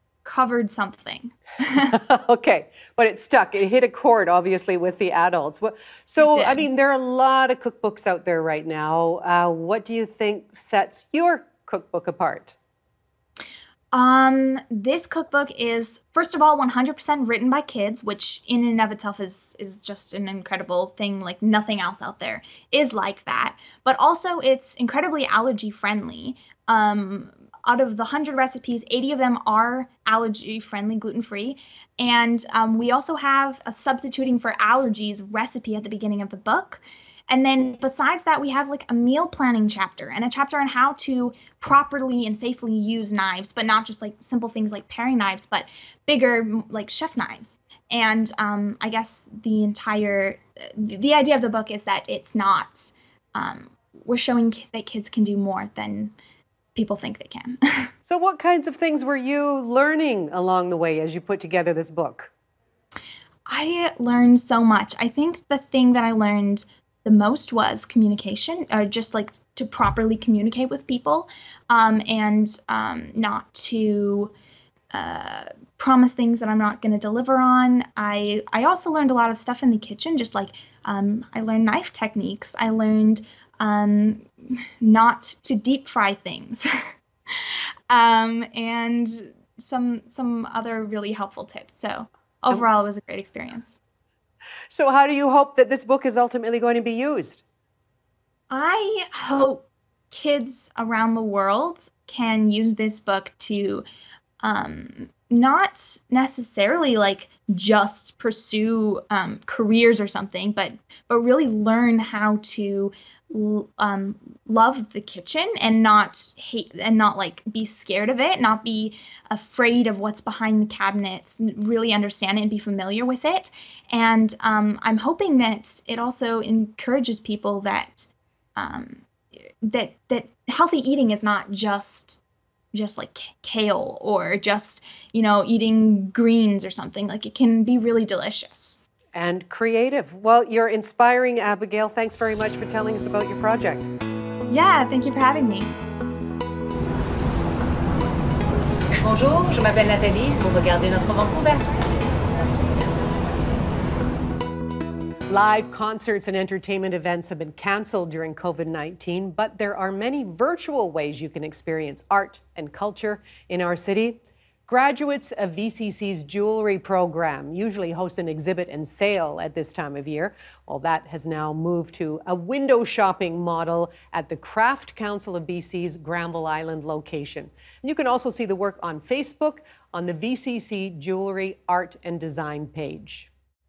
covered something. okay, but it stuck. It hit a chord, obviously, with the adults. So, I mean, there are a lot of cookbooks out there right now. Uh, what do you think sets your cookbook apart? Um, this cookbook is first of all 100% written by kids, which in and of itself is is just an incredible thing. Like nothing else out there is like that. But also, it's incredibly allergy friendly. Um, out of the 100 recipes, 80 of them are allergy friendly, gluten free. And um, we also have a substituting for allergies recipe at the beginning of the book. And then besides that, we have like a meal planning chapter and a chapter on how to properly and safely use knives, but not just like simple things like paring knives, but bigger like chef knives. And um, I guess the entire the idea of the book is that it's not um, we're showing that kids can do more than people think they can. so, what kinds of things were you learning along the way as you put together this book? I learned so much. I think the thing that I learned the most was communication, or just like to properly communicate with people, um, and um, not to uh, promise things that I'm not going to deliver on. I I also learned a lot of stuff in the kitchen, just like um, I learned knife techniques. I learned um, not to deep fry things, um, and some some other really helpful tips. So overall, it was a great experience. So, how do you hope that this book is ultimately going to be used? I hope kids around the world can use this book to um, not necessarily like just pursue um, careers or something, but but really learn how to um, love the kitchen and not hate and not like be scared of it, not be afraid of what's behind the cabinets, really understand it and be familiar with it. And um, I'm hoping that it also encourages people that um, that that healthy eating is not just just like kale or just, you know, eating greens or something. Like it can be really delicious. And creative. Well, you're inspiring, Abigail. Thanks very much for telling us about your project. Yeah, thank you for having me. Bonjour, je m'appelle Nathalie. Vous regardez notre Vancouver. Live concerts and entertainment events have been canceled during COVID 19, but there are many virtual ways you can experience art and culture in our city. Graduates of VCC's jewelry program usually host an exhibit and sale at this time of year. Well, that has now moved to a window shopping model at the Craft Council of BC's Granville Island location. You can also see the work on Facebook on the VCC Jewelry Art and Design page.